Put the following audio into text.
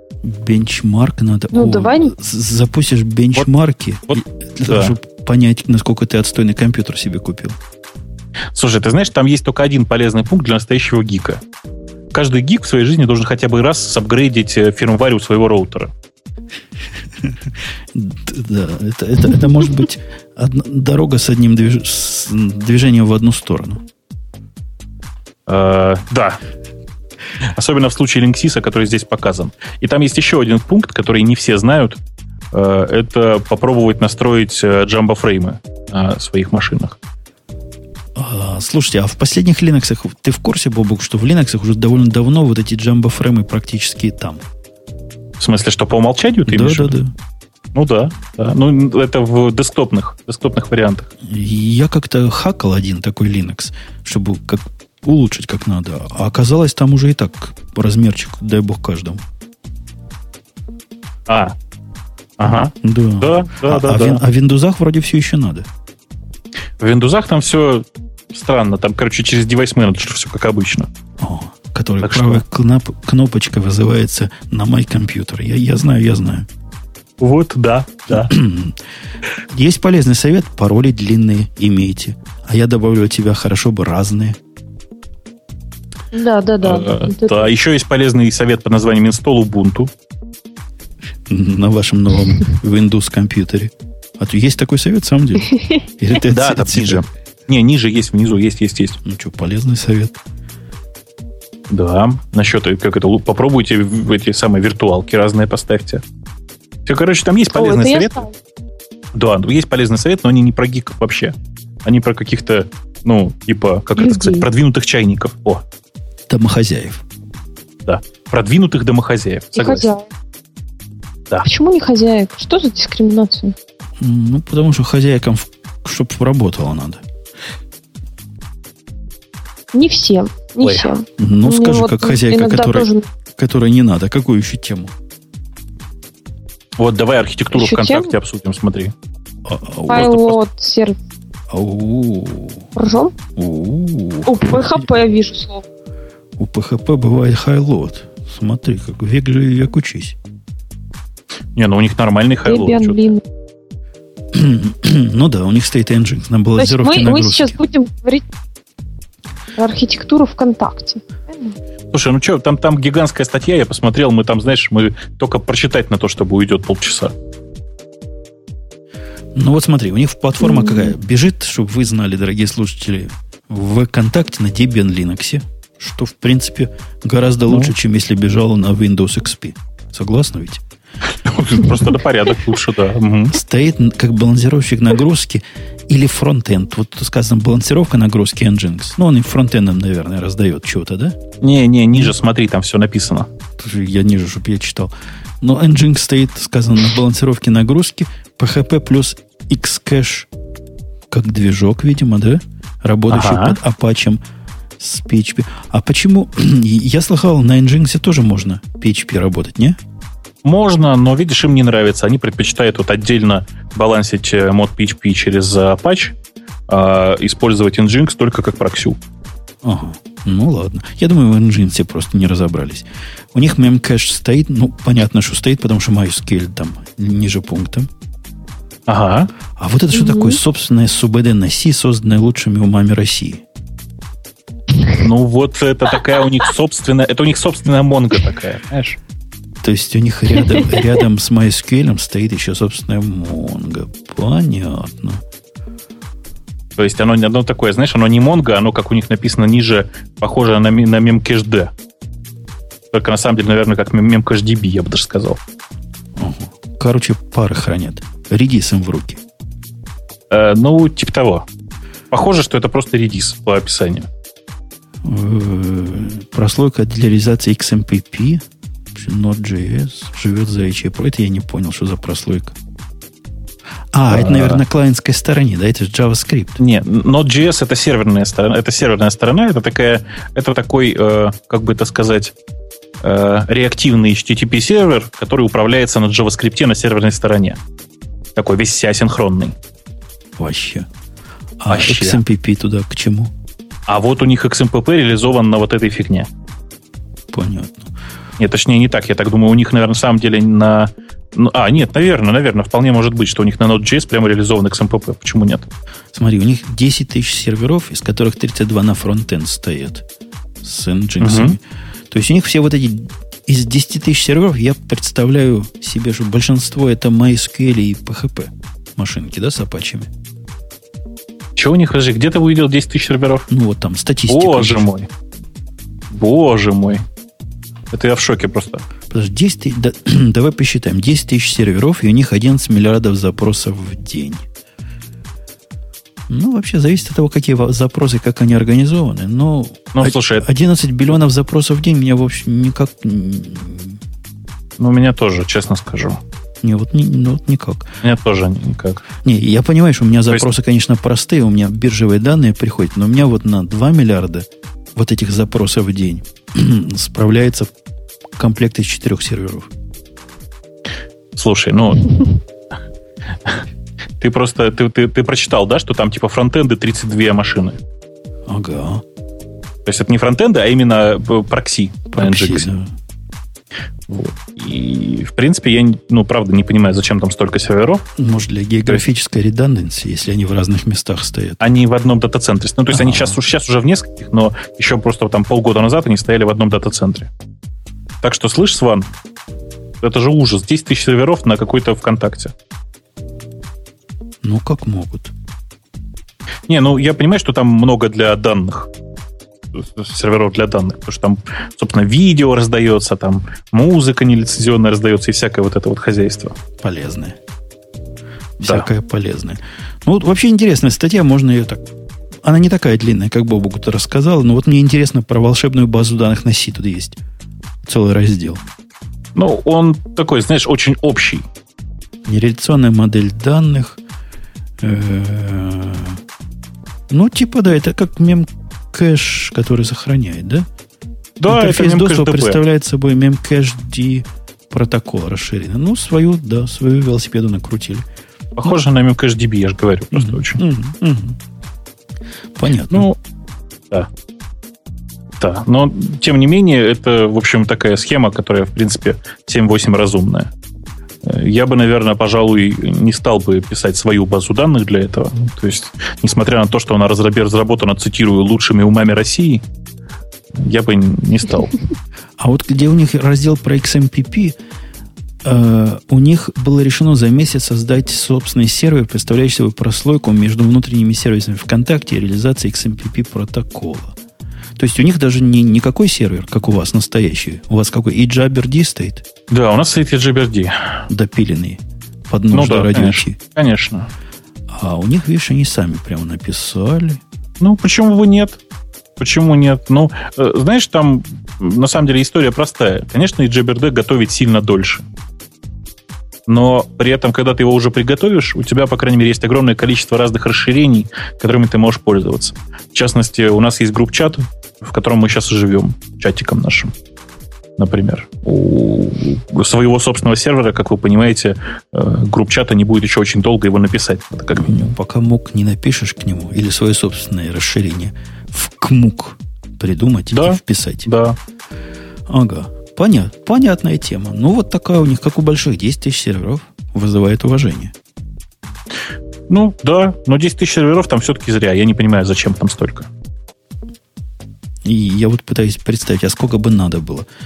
Бенчмарк надо... Ну, О, давай... Запустишь бенчмарки, вот, вот, для да. того, чтобы понять, насколько ты отстойный компьютер себе купил. Слушай, ты знаешь, там есть только один полезный пункт для настоящего гика. Каждый гик в своей жизни должен хотя бы раз сапгрейдить э, фирмварь у своего роутера. Да, это, это, это может быть одна, дорога с одним движ, с движением в одну сторону. Uh, да. Особенно в случае Linksys, который здесь показан. И там есть еще один пункт, который не все знают. Uh, это попробовать настроить джамбофреймы на своих машинах. А, слушайте, а в последних Linux ты в курсе, Бобук, что в Linux уже довольно давно вот эти джамбофреймы практически там? В смысле, что по умолчанию ты да, имеешь? Да, да, да. Ну да, да. Ну, это в десктопных, десктопных вариантах. Я как-то хакал один такой Linux, чтобы как улучшить как надо. А оказалось, там уже и так размерчик, дай бог каждому. А, ага. Да, да, да. А, да, а, да. Вин, а в Windows вроде все еще надо. В Windows там все странно. Там, короче, через девайс менеджер все как обычно. О, который так правая что? кноп, кнопочка вызывается на мой компьютер. Я, я знаю, я знаю. Вот, да, да. Есть полезный совет. Пароли длинные имейте. А я добавлю от тебя хорошо бы разные. Да, да, да. А, да, еще есть полезный совет под названием install Ubuntu. На вашем новом Windows компьютере. А то есть такой совет, в самом деле? Да, там ниже. Не, ниже есть, внизу есть, есть, есть. Ну что, полезный совет. Да, насчет, как это, попробуйте в эти самые виртуалки разные поставьте. Все, короче, там есть полезный О, совет. Да, есть полезный совет, но они не про гиков вообще. Они про каких-то, ну, типа, как Людей. это сказать, продвинутых чайников. О. Домохозяев. Да, продвинутых домохозяев. Согласен. Хозяев. Да. Почему не хозяев? Что за дискриминация? Ну, потому что хозяйкам, чтобы работало надо. Не всем. Не Ой. всем. Ну, скажи, вот как хозяйка, которая, тоже... которая не надо. Какую еще тему? Вот давай архитектуру еще ВКонтакте тему? обсудим, смотри. Файлот, сервис. Ржем? У PHP вижу слово. У PHP бывает хайлот. Смотри, как век живи, век учись. Не, ну у них нормальный хайлот. ну да, у них стоит Nginx на балансировке мы, мы сейчас будем говорить про архитектуру ВКонтакте. Слушай, ну что, там, там гигантская статья, я посмотрел, мы там, знаешь, мы только прочитать на то, чтобы уйдет полчаса. Ну вот смотри, у них платформа mm-hmm. какая? Бежит, чтобы вы знали, дорогие слушатели, в ВКонтакте на Debian Linux, что, в принципе, гораздо ну. лучше, чем если бежала на Windows XP. Согласны ведь? Просто на порядок лучше, да. Стоит как балансировщик нагрузки или фронтенд. Вот тут сказано балансировка нагрузки Nginx. Ну, он и фронтендом, наверное, раздает что-то, да? Не, не, ниже смотри, там все написано. Я ниже, чтобы я читал. Но Nginx стоит, сказано, на балансировке нагрузки. PHP плюс Xcache как движок, видимо, да? Работающий ага. под Apache. С PHP. А почему? Я слыхал, на Nginx тоже можно PHP работать, не? Можно, но, видишь, им не нравится. Они предпочитают вот отдельно балансить э, мод PHP через Apache, а использовать Nginx только как проксю. Ага. Ну ладно. Я думаю, в Nginx просто не разобрались. У них memcache стоит, ну, понятно, что стоит, потому что MySQL там ниже пункта. Ага. А вот это что такое? Собственное СУБД на C, созданное лучшими умами России. Ну вот это такая у них собственная, это у них собственная Монго такая, знаешь? То есть у них рядом, рядом с MySQL стоит еще собственная Mongo. Понятно. То есть оно, оно такое, знаешь, оно не Mongo, оно, как у них написано ниже, похоже на, на memcached. Только на самом деле, наверное, как memcached я бы даже сказал. Короче, пары хранят. Редис им в руки. Э, ну, типа того. Похоже, что это просто редис по описанию. Э, прослойка для реализации XMPP Node.js живет за HA Это я не понял, что за прослойка. А, а это, наверное, на клиентской стороне, да? Это же JavaScript. Нет, Node.js это серверная сторона. Это серверная сторона, это такая, это такой, э, как бы это сказать, э, реактивный HTTP сервер, который управляется на JavaScript на серверной стороне. Такой весь асинхронный. Вообще. А Вообще. XMPP туда к чему? А вот у них XMPP реализован на вот этой фигне. Понятно. Нет, точнее, не так. Я так думаю, у них, наверное, на самом деле на... Ну, а, нет, наверное, наверное, вполне может быть, что у них на Node.js прямо реализован XMPP. Почему нет? Смотри, у них 10 тысяч серверов, из которых 32 на фронтенд стоят с Nginx. Угу. То есть у них все вот эти... Из 10 тысяч серверов я представляю себе, что большинство это MySQL и PHP машинки, да, с апачами. Чего у них, подожди, где ты увидел 10 тысяч серверов? Ну, вот там статистика. Боже есть. мой. Боже мой. Это я в шоке просто. Подожди, 10 тысяч, да, давай посчитаем. 10 тысяч серверов, и у них 11 миллиардов запросов в день. Ну, вообще, зависит от того, какие запросы, как они организованы. Но ну, слушай, 11 биллионов запросов в день меня, в общем, никак... Ну, у меня тоже, честно скажу. Не, вот, не, ну, вот никак. У меня тоже никак. Не, я понимаю, что у меня запросы, есть... конечно, простые, у меня биржевые данные приходят, но у меня вот на 2 миллиарда вот этих запросов в день справляется комплект из четырех серверов. Слушай, ну, ты просто, ты, ты, ты прочитал, да, что там типа фронтенды 32 машины? Ага. То есть это не фронтенды, а именно э, прокси. Прокси, да. Вот. И, в принципе, я, ну, правда, не понимаю, зачем там столько серверов. Может, для географической редунданции, если они в разных местах стоят. Они в одном дата-центре. Ну, то есть, А-а-а. они сейчас, сейчас уже в нескольких, но еще просто там полгода назад они стояли в одном дата-центре. Так что, слышь, Сван, это же ужас. 10 тысяч серверов на какой-то ВКонтакте. Ну, как могут. Не, ну, я понимаю, что там много для данных серверов для данных, потому что там, собственно, видео раздается, там музыка нелицензионная раздается и всякое вот это вот хозяйство. Полезное. Всякое да. полезное. Ну, вот вообще интересная статья, можно ее так... Она не такая длинная, как Бобу то рассказал, но вот мне интересно про волшебную базу данных на Си тут есть. Целый раздел. Ну, он такой, знаешь, очень общий. Нереляционная модель данных. Э, ну, типа, да, это как мем кэш, который сохраняет, да? Да, Интерфейс это доступа представляет собой memcached протокол расширенный. Ну, свою, да, свою велосипеду накрутили. Похоже ну, на memcached я же говорю, просто mm-hmm, очень. Mm-hmm, mm-hmm. Понятно. Ну, да. Да, но тем не менее, это, в общем, такая схема, которая, в принципе, 7-8 разумная. Я бы, наверное, пожалуй, не стал бы писать свою базу данных для этого. То есть, несмотря на то, что она разработана, цитирую, лучшими умами России, я бы не стал. А вот где у них раздел про XMPP, э, у них было решено за месяц создать собственный сервер, представляющий собой прослойку между внутренними сервисами ВКонтакте и реализацией XMPP протокола. То есть у них даже не никакой сервер, как у вас, настоящий. У вас какой? И JabberD стоит? Да, у нас стоит и JabberD. Допиленный. Под нужды ну, да, ради конечно, конечно. А у них, видишь, они сами прямо написали. Ну, почему бы нет? Почему нет? Ну, э, знаешь, там на самом деле история простая. Конечно, и JBRD готовить сильно дольше. Но при этом, когда ты его уже приготовишь, у тебя, по крайней мере, есть огромное количество разных расширений, которыми ты можешь пользоваться. В частности, у нас есть групп-чат, в котором мы сейчас и живем, чатиком нашим например. У своего собственного сервера, как вы понимаете, э, групп-чата не будет еще очень долго его написать. Это как минимум. Пока мук не напишешь к нему, или свое собственное расширение в кмук придумать да, и вписать. Да. Ага. Понят, понятная тема. Ну, вот такая у них, как у больших, 10 тысяч серверов. Вызывает уважение. Ну, да, но 10 тысяч серверов там все-таки зря. Я не понимаю, зачем там столько. И я вот пытаюсь представить, а сколько бы надо было.